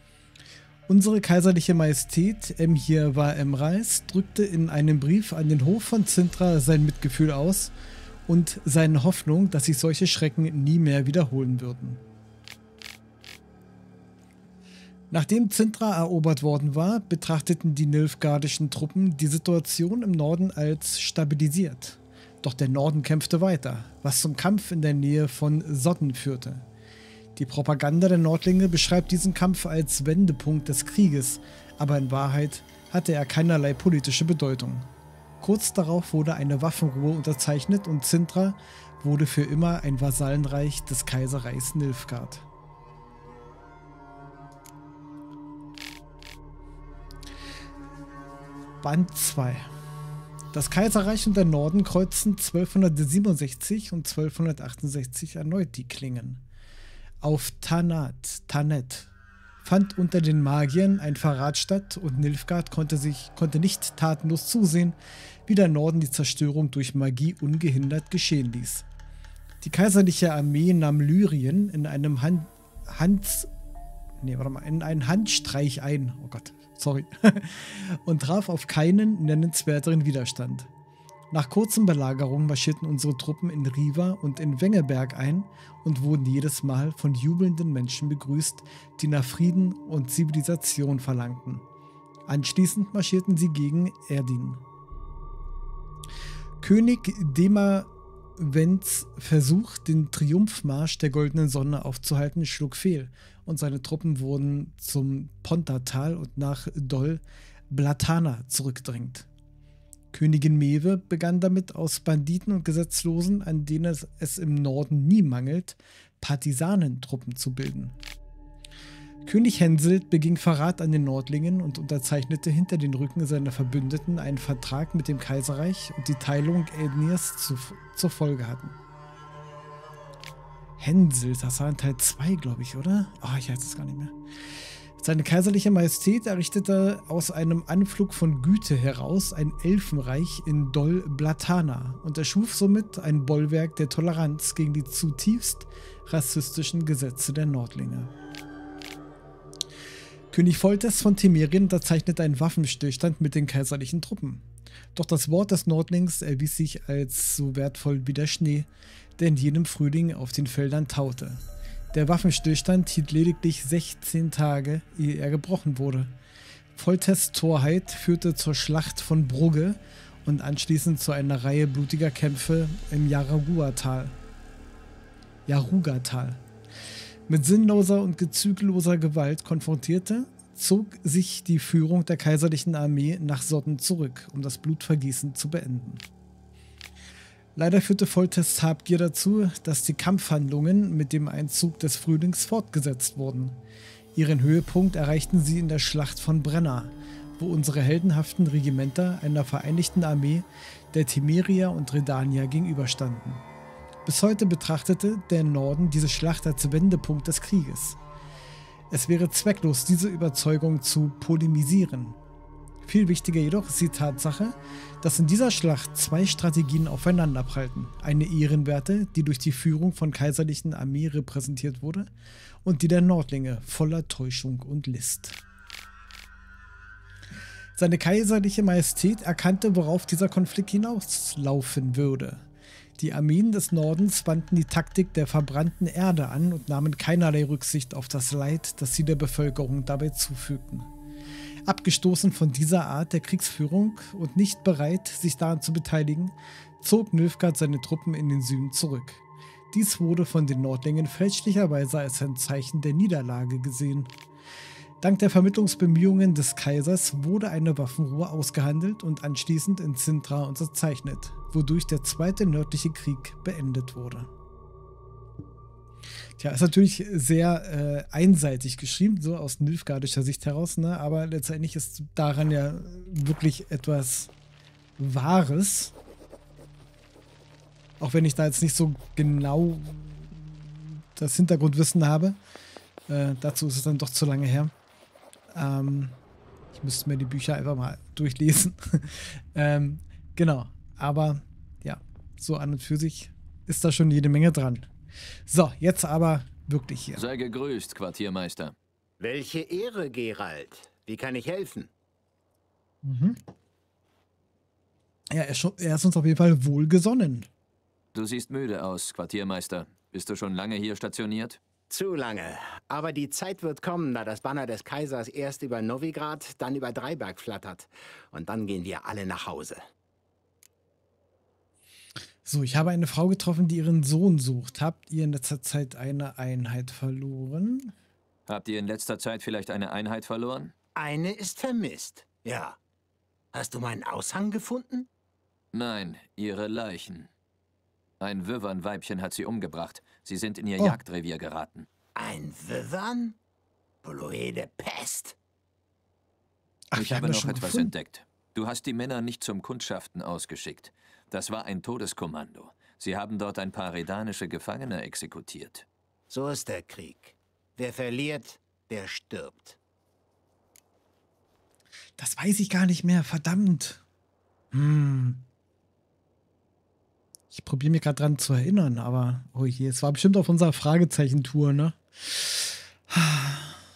Unsere kaiserliche Majestät Emhir war Emreis drückte in einem Brief an den Hof von Zintra sein Mitgefühl aus und seine Hoffnung, dass sich solche Schrecken nie mehr wiederholen würden. Nachdem Zintra erobert worden war, betrachteten die nilfgaardischen Truppen die Situation im Norden als stabilisiert. Doch der Norden kämpfte weiter, was zum Kampf in der Nähe von Sodden führte. Die Propaganda der Nordlinge beschreibt diesen Kampf als Wendepunkt des Krieges, aber in Wahrheit hatte er keinerlei politische Bedeutung. Kurz darauf wurde eine Waffenruhe unterzeichnet und Zintra wurde für immer ein Vasallenreich des Kaiserreichs Nilfgaard. Band 2. Das Kaiserreich und der Norden kreuzten 1267 und 1268 erneut die Klingen. Auf Tanat, Tanet, fand unter den Magiern ein Verrat statt und Nilfgaard konnte, sich, konnte nicht tatenlos zusehen, wie der Norden die Zerstörung durch Magie ungehindert geschehen ließ. Die kaiserliche Armee nahm Lyrien in einem Hand, Hans, nee, warte mal, in einen Handstreich ein. Oh Gott, sorry, und traf auf keinen nennenswerteren Widerstand. Nach kurzen Belagerungen marschierten unsere Truppen in Riva und in Wengeberg ein und wurden jedes Mal von jubelnden Menschen begrüßt, die nach Frieden und Zivilisation verlangten. Anschließend marschierten sie gegen Erdin. König Dema Wenz Versuch, den Triumphmarsch der Goldenen Sonne aufzuhalten, schlug fehl und seine Truppen wurden zum Pontatal und nach Dol Blatana zurückgedrängt. Königin Mewe begann damit, aus Banditen und Gesetzlosen, an denen es, es im Norden nie mangelt, Partisanentruppen zu bilden. König Henselt beging Verrat an den Nordlingen und unterzeichnete hinter den Rücken seiner Verbündeten einen Vertrag mit dem Kaiserreich und die Teilung Ednirs zu, zur Folge hatten. Henselt, das war in Teil 2, glaube ich, oder? Oh, ich weiß es gar nicht mehr. Seine kaiserliche Majestät errichtete aus einem Anflug von Güte heraus ein Elfenreich in Dol Blatana und erschuf somit ein Bollwerk der Toleranz gegen die zutiefst rassistischen Gesetze der Nordlinge. König Foltest von Temerien unterzeichnete einen Waffenstillstand mit den kaiserlichen Truppen. Doch das Wort des Nordlings erwies sich als so wertvoll wie der Schnee, der in jenem Frühling auf den Feldern taute. Der Waffenstillstand hielt lediglich 16 Tage, ehe er gebrochen wurde. Foltests Torheit führte zur Schlacht von Brugge und anschließend zu einer Reihe blutiger Kämpfe im Yaraguatal. Yarugatal. Mit sinnloser und gezügelloser Gewalt konfrontierte, zog sich die Führung der kaiserlichen Armee nach Sodden zurück, um das Blutvergießen zu beenden. Leider führte Foltests Habgier dazu, dass die Kampfhandlungen mit dem Einzug des Frühlings fortgesetzt wurden. Ihren Höhepunkt erreichten sie in der Schlacht von Brenna, wo unsere heldenhaften Regimenter einer vereinigten Armee der Temerier und Redanier gegenüberstanden. Bis heute betrachtete der Norden diese Schlacht als Wendepunkt des Krieges. Es wäre zwecklos, diese Überzeugung zu polemisieren. Viel wichtiger jedoch ist die Tatsache, dass in dieser Schlacht zwei Strategien aufeinanderprallten. Eine ehrenwerte, die durch die Führung von kaiserlichen Armee repräsentiert wurde, und die der Nordlinge voller Täuschung und List. Seine kaiserliche Majestät erkannte, worauf dieser Konflikt hinauslaufen würde. Die Armeen des Nordens wandten die Taktik der verbrannten Erde an und nahmen keinerlei Rücksicht auf das Leid, das sie der Bevölkerung dabei zufügten. Abgestoßen von dieser Art der Kriegsführung und nicht bereit, sich daran zu beteiligen, zog Nilfgaard seine Truppen in den Süden zurück. Dies wurde von den Nordlingen fälschlicherweise als ein Zeichen der Niederlage gesehen. Dank der Vermittlungsbemühungen des Kaisers wurde eine Waffenruhe ausgehandelt und anschließend in Sintra unterzeichnet, wodurch der Zweite Nördliche Krieg beendet wurde. Tja, ist natürlich sehr äh, einseitig geschrieben, so aus Nilfgaardischer Sicht heraus, ne? aber letztendlich ist daran ja wirklich etwas Wahres. Auch wenn ich da jetzt nicht so genau das Hintergrundwissen habe. Äh, dazu ist es dann doch zu lange her. Ähm, ich müsste mir die Bücher einfach mal durchlesen. ähm, genau. Aber ja, so an und für sich ist da schon jede Menge dran. So, jetzt aber wirklich hier. Sei gegrüßt, Quartiermeister. Welche Ehre, Gerald. Wie kann ich helfen? Mhm. Ja, er, er ist uns auf jeden Fall wohlgesonnen. Du siehst müde aus, Quartiermeister. Bist du schon lange hier stationiert? Zu lange. Aber die Zeit wird kommen, da das Banner des Kaisers erst über Novigrad, dann über Dreiberg flattert. Und dann gehen wir alle nach Hause. So, ich habe eine Frau getroffen, die ihren Sohn sucht. Habt ihr in letzter Zeit eine Einheit verloren? Habt ihr in letzter Zeit vielleicht eine Einheit verloren? Eine ist vermisst. Ja. Hast du meinen Aushang gefunden? Nein, ihre Leichen. Ein Wivern-Weibchen hat sie umgebracht. Sie sind in ihr Oh. Jagdrevier geraten. Ein Wivern? Poloede Pest. Ach, ich habe noch etwas gefunden. entdeckt. Du hast die Männer nicht zum Kundschaften ausgeschickt. Das war ein Todeskommando. Sie haben dort ein paar redanische Gefangene exekutiert. So ist der Krieg. Wer verliert, der stirbt. Das weiß ich gar nicht mehr, verdammt. Hm. Ich probiere mich gerade dran zu erinnern, aber oh je, es war bestimmt auf unserer Fragezeichentour, ne?